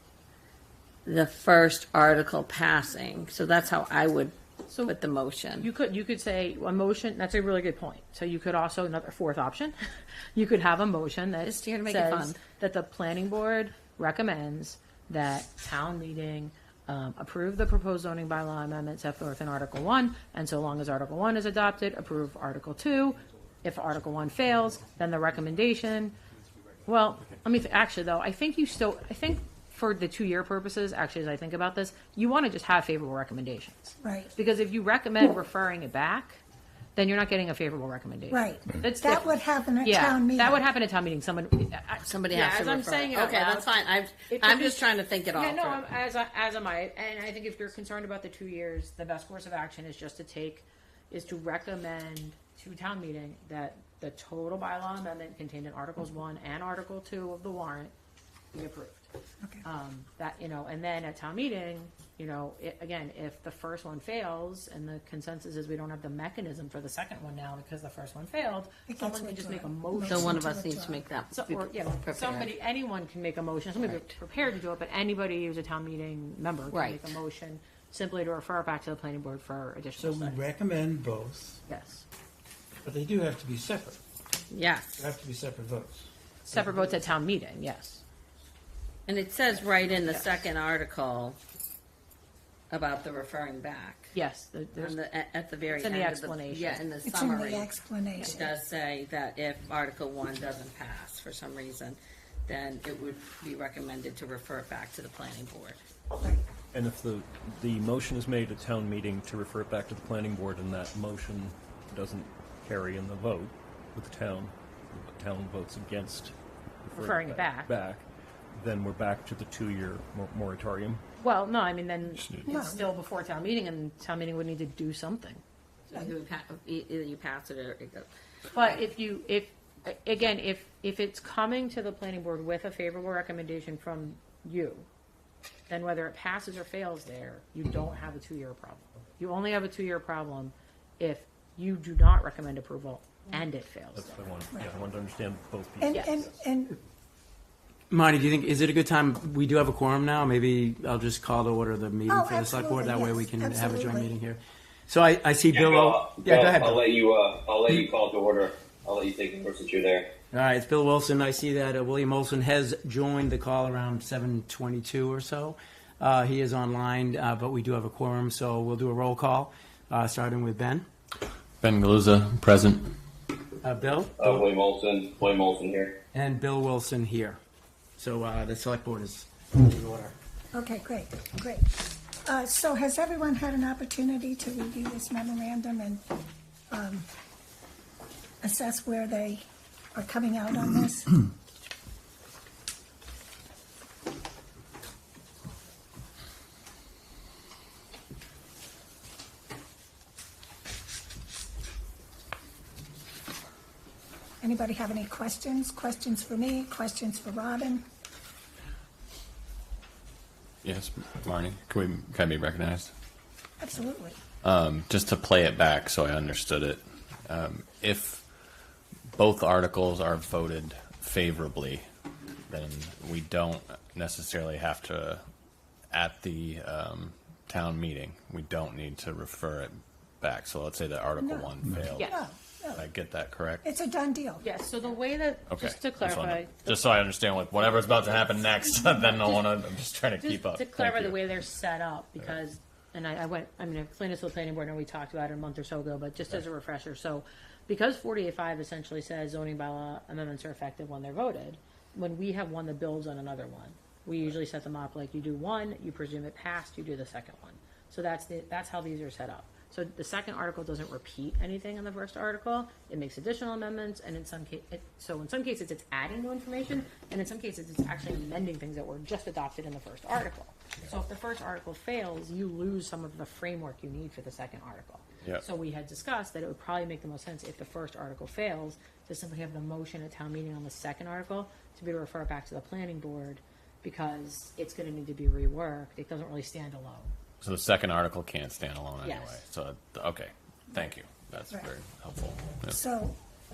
the first article passing. So that's how I would put the motion. You could, you could say a motion, that's a really good point. So you could also, another fourth option, you could have a motion that Just here to make it says fun. That the planning board recommends that town meeting um, approve the proposed zoning bylaw amendment set forth in Article One, and so long as Article One is adopted, approve Article Two. If Article One fails, then the recommendation, well, let me, th- actually though, I think you still, I think for the two-year purposes, actually, as I think about this, you want to just have favorable recommendations. Right. Because if you recommend referring it back, then you're not getting a favorable recommendation. Right. That's That different. would happen at Yeah, town meeting. That would happen at town meeting, someone. I- Somebody yeah, has to as I'm refer. saying it out Okay, loud. that's fine. I'm, It I'm could just be- trying to think it all Yeah, no, I'm, through. as, I- as am I, and I think if you're concerned about the two years, the best course of action is just to take, is to recommend to town meeting that the total bylaw amendment contained in Articles One and Article Two of the warrant be approved. Okay. Um, that, you know, and then at town meeting, you know, it, again, if the first one fails and the consensus is we don't have the mechanism for the second one now because the first one failed, It gets someone can just make a withdrawn. motion. So one of us needs to make that. So, or, yeah, prepared. somebody, anyone can make a motion, somebody be prepared to do it, but anybody who's a town meeting member can Right. make a motion simply to refer it back to the planning board for So additional we study. recommend both, Yes. but they do have to be separate. They Yes. have to be separate votes. Separate votes at town meeting, yes. And it says right in the second article about the referring back. Yes, the- there's, On the, at, at the very It's end in the of explanation. Yeah, in the It's in summary. the It explanation. does say that if Article One doesn't pass for some reason, then it would be recommended to refer it back to the planning board. And if the, the motion is made at town meeting to refer it back to the planning board and that motion doesn't carry in the vote with the town, the town votes against Referring it back. Back, then we're back to the two-year mor- moratorium. well, no, I mean, then No. it's still before town meeting and town meeting would need to do something. So you would pa- e- Either you pass it or it goes. But if you, if, again, if, if it's coming to the planning board with a favorable recommendation from you, then whether it passes or fails there, you don't have a two-year problem. You only have a two-year problem if you do not recommend approval and it fails That's there. what I wanted, yeah, I wanted to understand both pieces. And, and, and Marty, do you think, is it a good time, we do have a quorum now, maybe I'll just call to order the meeting Oh, for the select absolutely, board, that way yes, we can have a joint absolutely. meeting here. So I, I see Bill, Bill, Wil- I'll- yeah, go Bill, ahead. I'll Bill. All let you. Uh, I'll let you call to order. I'll let you take the first since you're there. right, it's Bill Wilson, I see that uh, William Olson has joined the call around seven twenty-two or so. Uh, he is online, uh, but we do have a quorum, so we'll do a roll call, uh, starting with Ben. Ben Galuza, present. Uh, Bill? Uh, William Olson. William Olson here. And Bill Wilson here. So, uh, the select board is in order. Okay, great, great. Uh, So has everyone had an opportunity to review this memorandum and um, assess where they are coming out on this? Anybody have any questions? Questions for me? Questions for Robin? Yes, Marnie. Can we, can I be recognized? Absolutely. Um, just to play it back so I understood it. Um, if both articles are voted favorably, then we don't necessarily have to, at the um, town meeting, we don't need to refer it back. So let's say that Article No. 1 failed. Yeah. Oh, no. Did I get that correct? It's a done deal. Yes, so the way that, okay. just to wanna- clarify, just so I understand what whatever's about to happen next, then I want to. I'm just trying to just keep up. to Thank clarify the you. way they're set up, because, and I, I went, I mean, I explained this to the planning board, and we talked about it a month or so ago, but just as a refresher, so because forty-eight five essentially says zoning bylaw amendments are effective when they're voted, when we have one that builds on another one, we usually set them up like you do one, you presume it passed, you do the second one. So that's the, that's how these are set up. So the second article doesn't repeat anything in the first article. It makes additional amendments, and in some ca- it, so in some cases it's adding new information, and in some cases it's actually amending things that were just adopted in the first article. So if the first article fails, you lose some of the framework you need for the second article. Yeah. So we had discussed that it would probably make the most sense if the first article fails to simply have the motion at town meeting on the second article to be referred back to the planning board because it's going to need to be reworked. It doesn't really stand alone. So the second article can't stand alone Yes. anyway. So uh, okay, thank you. That's Right. very helpful. Yeah. So,